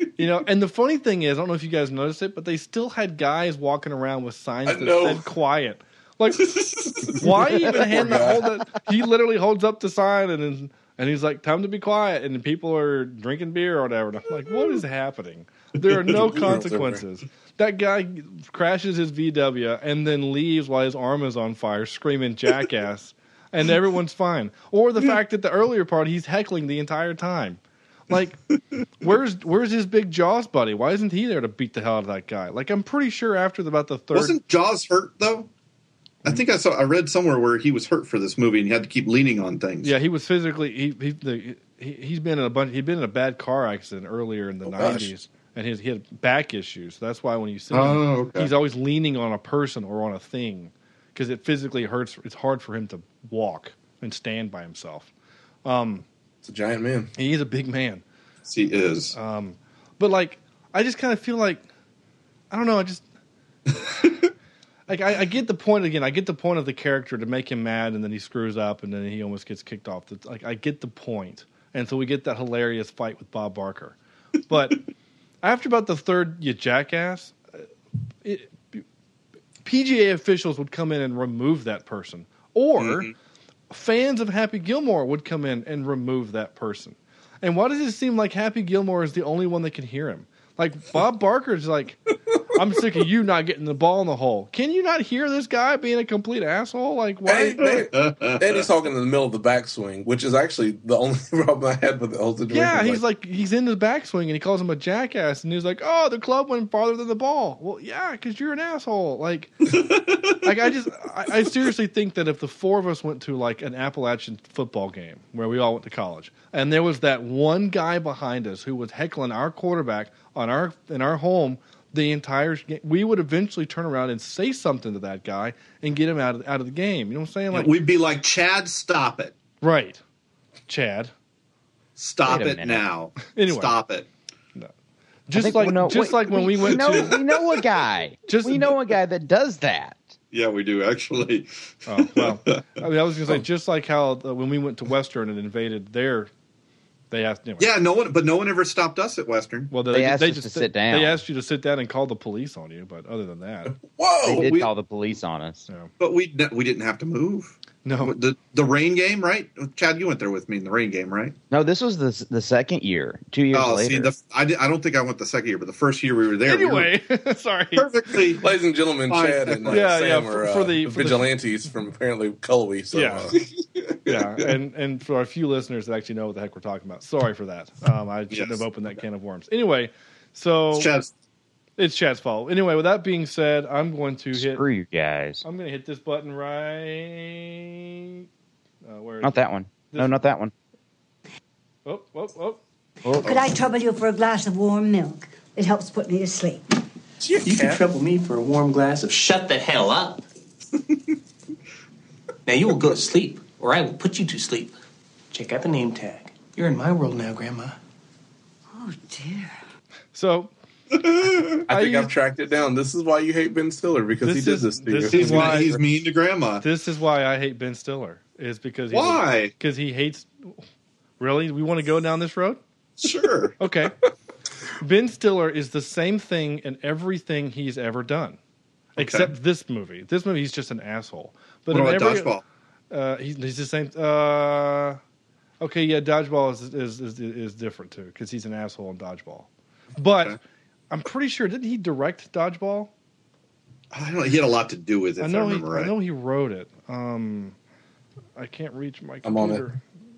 you know. And the funny thing is, I don't know if you guys noticed it, but they still had guys walking around with signs I that know. said "quiet." Like, why even hand the guy. hold that? He literally holds up the sign and then and he's like, "Time to be quiet," and people are drinking beer or whatever. And I'm like, what is happening? There are no Beer or whatever. consequences. That guy crashes his VW and then leaves while his arm is on fire, screaming jackass, and everyone's fine. Or the fact that the earlier part he's heckling the entire time. Like, where's where's his big Jaws buddy? Why isn't he there to beat the hell out of that guy? Like, I'm pretty sure after about the 3rd Wasn't Jaws hurt though? I think I saw. I read somewhere where he was hurt for this movie and he had to keep leaning on things. yeah, he was physically he he the, he he's been in a bunch. He'd been in a bad car accident earlier in the Oh, gosh. nineties, and his he had back issues. That's why when you see him, Oh, okay. he's always leaning on a person or on a thing because it physically hurts. It's hard for him to walk and stand by himself. It's a giant man. He is a big man, Yes, he is. Uh, but like I just kind of feel like I don't know. I just like I, I get the point again. I get the point of the character to make him mad, and then he screws up, and then he almost gets kicked off. It's like I get the point, and so we get that hilarious fight with Bob Barker. But after about the third, you jackass, uh, it, PGA officials would come in and remove that person, or fans of Happy Gilmore would come in and remove that person. And why does it seem like Happy Gilmore is the only one that can hear him? Like Bob Barker's like, I'm sick of you not getting the ball in the hole. Can you not hear this guy being a complete asshole? Like, why? And, and- and he's talking in the middle of the backswing, which is actually the only problem I had with the whole situation. Yeah, he's like he's in the backswing and he calls him a jackass and he's like, "Oh, the club went farther than the ball." Well, yeah, because you're an asshole. Like, like I just I, I seriously think that if the four of us went to like an Appalachian football game where we all went to college and there was that one guy behind us who was heckling our quarterback on our in our home the entire game, we would eventually turn around and say something to that guy and get him out of out of the game. You know what I'm saying? Like, We'd be like, Chad, stop it. right, Chad. Stop Wait a it minute. now. Anyway. Stop it. Just think like we know- just wait, like when we, went know, to we know a guy. Just- we know a guy that does that. Yeah, we do, actually. Oh well, I mean, I was gonna say just like how uh, when we went to Western and invaded their, they asked. Anyway, Yeah, no one, but no one ever stopped us at Western. Well, they, They asked they us just to sit down. They asked you to sit down and call the police on you, but other than that, They whoa, did we- call the police on us. Yeah. But we no, we didn't have to move. no. The the rain game, right? Chad, you went there with me in the rain game, right? No, this was the the second year, two years oh, later. see, the, I, di- I don't think I went the second year, but the first year we were there, we were Anyway, sorry. perfectly. ladies and gentlemen, Fine. Chad and uh, Yeah, Sam yeah, are for- for uh, the- for the- vigilantes from apparently Cullowhee. So, Yeah. uh, Yeah, and and for our few listeners that actually know what the heck we're talking about, sorry for that. Um, I shouldn't Yes. have opened that can of worms. Anyway, so Chad's it's Chad's fault. Anyway, with that being said, I'm going to hit. Screw you guys. I'm going to hit this button right. Uh, where? is Not it? that one. No, This- not that one. Oh, oh, oh. Could I trouble you for a glass of warm milk? It helps put me to sleep. You can trouble me for a warm glass of shut the hell up. now you will go to sleep, or I will put you to sleep. Check out the name tag. You're in my world now, Grandma. Oh dear. So I think I- I've tracked it down. This is why you hate Ben Stiller because he This did is- this to this you. is why- he's mean to Grandma. This is why I hate Ben Stiller. Is because he's Why? Because he hates. Really, we want to go down this road? Sure. Okay. ben Stiller is the same thing in everything he's ever done, except this movie. This movie, he's just an asshole. But in What about every, dodgeball? Uh, he's, he's the same. Uh, okay, yeah, dodgeball is is is, is different too because he's an asshole in dodgeball. But Okay. I'm pretty sure didn't he direct dodgeball? I don't. He had a lot to do with it. I If I, know he, remember right. I know he wrote it. Um, I can't reach my I'm on it. computer.